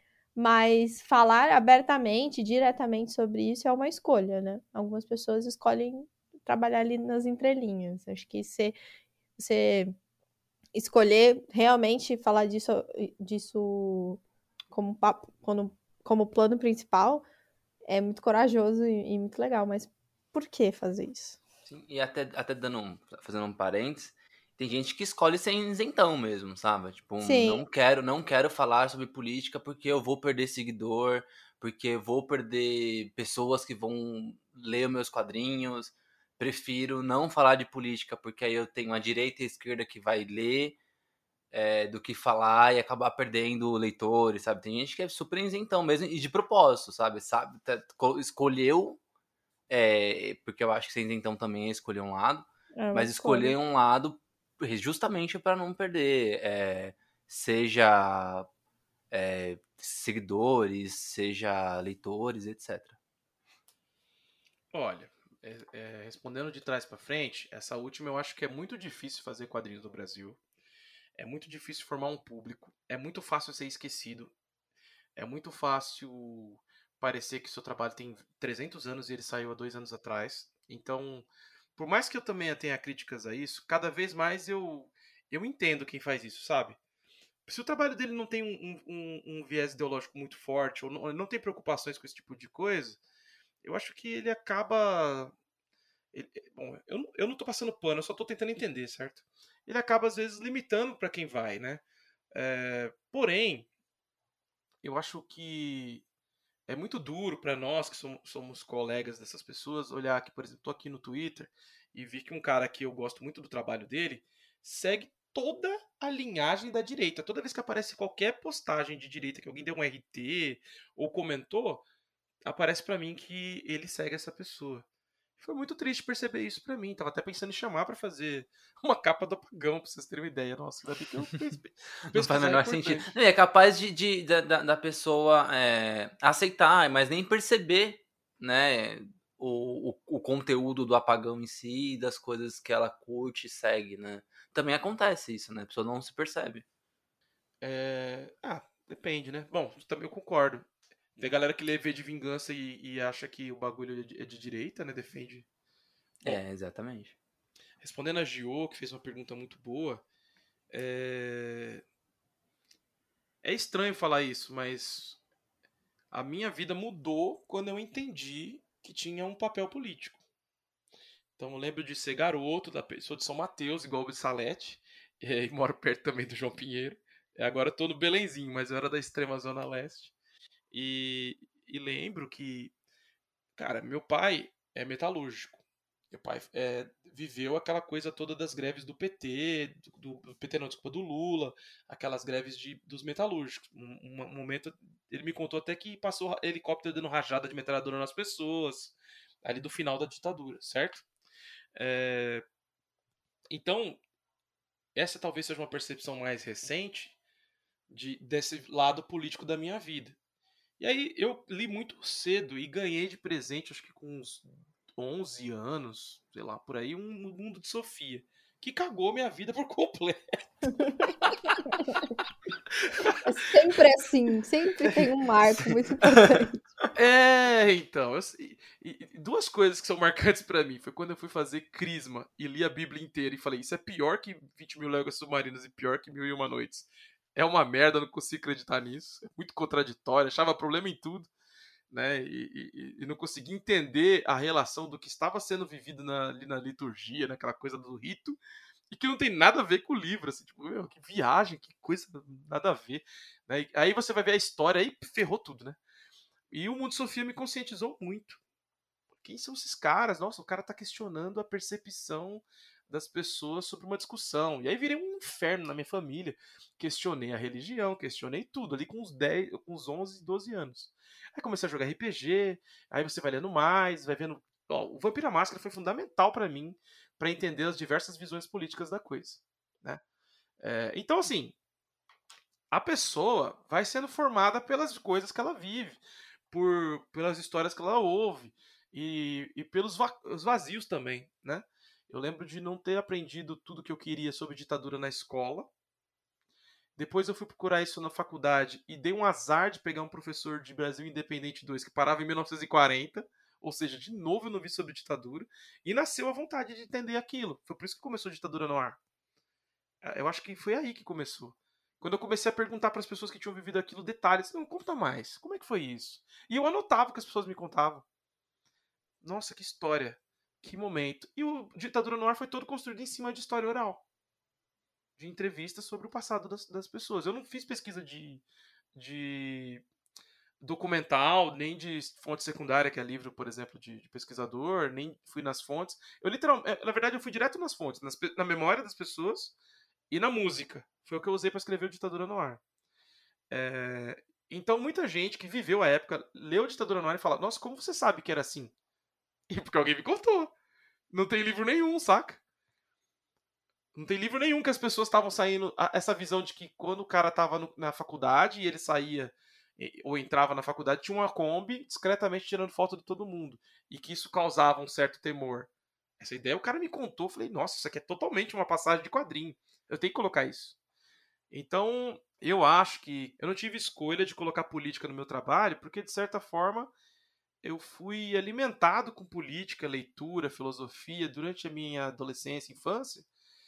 Mas falar abertamente, diretamente sobre isso é uma escolha, né? Algumas pessoas escolhem trabalhar ali nas entrelinhas. Acho que você, você escolher realmente falar disso, disso como, como, como plano principal é muito corajoso e, e, muito legal, mas por que fazer isso? Sim, e até, até dando um, fazendo um parênteses, tem gente que escolhe ser isentão mesmo, sabe? Tipo, Sim. não quero, não quero falar sobre política porque eu vou perder seguidor, porque eu vou perder pessoas que vão ler meus quadrinhos. Prefiro não falar de política porque aí eu tenho a direita e a esquerda que vai ler é, do que falar e acabar perdendo leitores, sabe? Tem gente que é super isentão mesmo e de propósito, sabe? sabe tá, escolheu, é, porque eu acho que ser isentão também é escolher um lado, é mas escolher um lado justamente para não perder, é, seja é, seguidores, seja leitores, etc. Olha, é, é, respondendo de trás para frente, essa última eu acho que é muito difícil fazer quadrinhos no Brasil. É muito difícil formar um público. É muito fácil ser esquecido. É muito fácil parecer que seu trabalho tem 300 anos e ele saiu há dois anos atrás. Então, por mais que eu também tenha críticas a isso, cada vez mais eu, eu entendo quem faz isso, sabe? Se o trabalho dele não tem um, um, um viés ideológico muito forte, ou não, não, tem preocupações com esse tipo de coisa, eu acho que ele acaba. Ele, bom, eu, eu não tô passando pano, eu só tô tentando entender, certo? Ele acaba, às vezes, limitando para quem vai, né? É, porém, eu acho que é muito duro para nós que somos, somos, colegas dessas pessoas olhar que, por exemplo, tô aqui no Twitter e vi que um cara que eu gosto muito do trabalho dele segue toda a linhagem da direita. Toda vez que aparece qualquer postagem de direita que alguém deu um RT ou comentou, aparece para mim que ele segue essa pessoa. Foi muito triste perceber isso para mim. Tava até pensando em chamar para fazer uma capa do apagão, pra vocês terem uma ideia. Nossa, ainda bem que eu. Não faz o menor sentido. É capaz de, de da, da, pessoa é, aceitar, mas nem perceber, né? O, o, o, conteúdo do apagão em si, das coisas que ela curte e segue, né? Também acontece isso, né? A pessoa não se percebe. É... Ah, depende, né? Bom, também eu concordo. Tem galera que lê V de Vingança e, e, acha que o bagulho é de, é de direita, né? Defende. Bom, é, exatamente. Respondendo a Gio, que fez uma pergunta muito boa, é... é estranho falar isso, mas a minha vida mudou quando eu entendi que tinha um papel político. Então eu lembro de ser garoto, da pessoa de São Mateus, igual o Salete, e moro perto também do João Pinheiro. Agora estou no Belenzinho, mas eu era da extrema zona leste. E, e lembro que, cara, meu pai é metalúrgico. Meu pai é, viveu aquela coisa toda das greves do PT, do, do, PT não, desculpa, do Lula, aquelas greves de, dos metalúrgicos. Um, um, momento, ele me contou até que passou helicóptero dando rajada de metralhadora nas pessoas, ali do final da ditadura, certo? É, então, essa talvez seja uma percepção mais recente de, desse lado político da minha vida. E aí eu li muito cedo e ganhei de presente, acho que com uns 11 anos, sei lá, por aí, um mundo de Sofia. Que cagou minha vida por completo. É sempre assim, sempre tem um marco muito importante. É, então, eu, e, duas coisas que são marcantes para mim foi quando eu fui fazer Crisma e li a Bíblia inteira e falei: Isso é pior que 20 mil léguas submarinas e pior que Mil e Uma Noites é uma merda, não consigo acreditar nisso. É muito contraditório, achava problema em tudo, né? E, e, e não conseguia entender a relação do que estava sendo vivido na, ali na liturgia, naquela coisa do rito, e que não tem nada a ver com o livro, assim, tipo, meu, que viagem, que coisa, nada a ver. Né? Aí você vai ver a história e ferrou tudo, né? E o Mundo Sofia me conscientizou muito. Quem são esses caras? Nossa, o cara tá questionando a percepção das pessoas sobre uma discussão. E aí virei um inferno na minha família. Questionei a religião, questionei tudo, ali com uns 10, com uns 11, 12 anos. Aí comecei a jogar RPG, aí você vai lendo mais, vai vendo. Ó, o Vampira Máscara foi fundamental para mim para entender as diversas visões políticas da coisa. Né? É, então, assim, a pessoa vai sendo formada pelas coisas que ela vive, por pelas histórias que ela ouve e, e pelos va vazios também, né? Eu lembro de não ter aprendido tudo que eu queria sobre ditadura na escola. Depois eu fui procurar isso na faculdade e dei um azar de pegar um professor de Brasil Independente 2 que parava em 1940, ou seja, de novo eu não vi sobre ditadura, e nasceu a vontade de entender aquilo. Foi por isso que começou a ditadura no ar. É, eu acho que foi aí que começou. Quando eu comecei a perguntar para as pessoas que tinham vivido aquilo detalhes, não conta mais, como é que foi isso? E eu anotava o que as pessoas me contavam. Nossa, que história. Que momento. E o Ditadura no Ar foi todo construído em cima de história oral. De entrevistas sobre o passado das, das pessoas. Eu não fiz pesquisa de, de documental, nem de fonte secundária, que é livro, por exemplo, de, de pesquisador, nem fui nas fontes. Eu literalmente, é, na verdade, eu fui direto nas fontes, nas, na memória das pessoas e na música. Foi o que eu usei para escrever o Ditadura no Ar. É, então, muita gente que viveu a época leu Ditadura no Ar e fala: Nossa, como você sabe que era assim? E porque alguém me contou. Não tem livro nenhum, saca? Não tem livro nenhum que as pessoas estavam saindo. Essa visão de que quando o cara tava no, na faculdade e ele saía ou entrava na faculdade, tinha uma Kombi discretamente tirando foto de todo mundo. E que isso causava um certo temor. Essa ideia o cara me contou. Falei, nossa, isso aqui é totalmente uma passagem de quadrinho. Eu tenho que colocar isso. Então, eu acho que eu não tive escolha de colocar política no meu trabalho, porque de certa forma eu fui alimentado com política, leitura, filosofia durante a minha adolescência infância.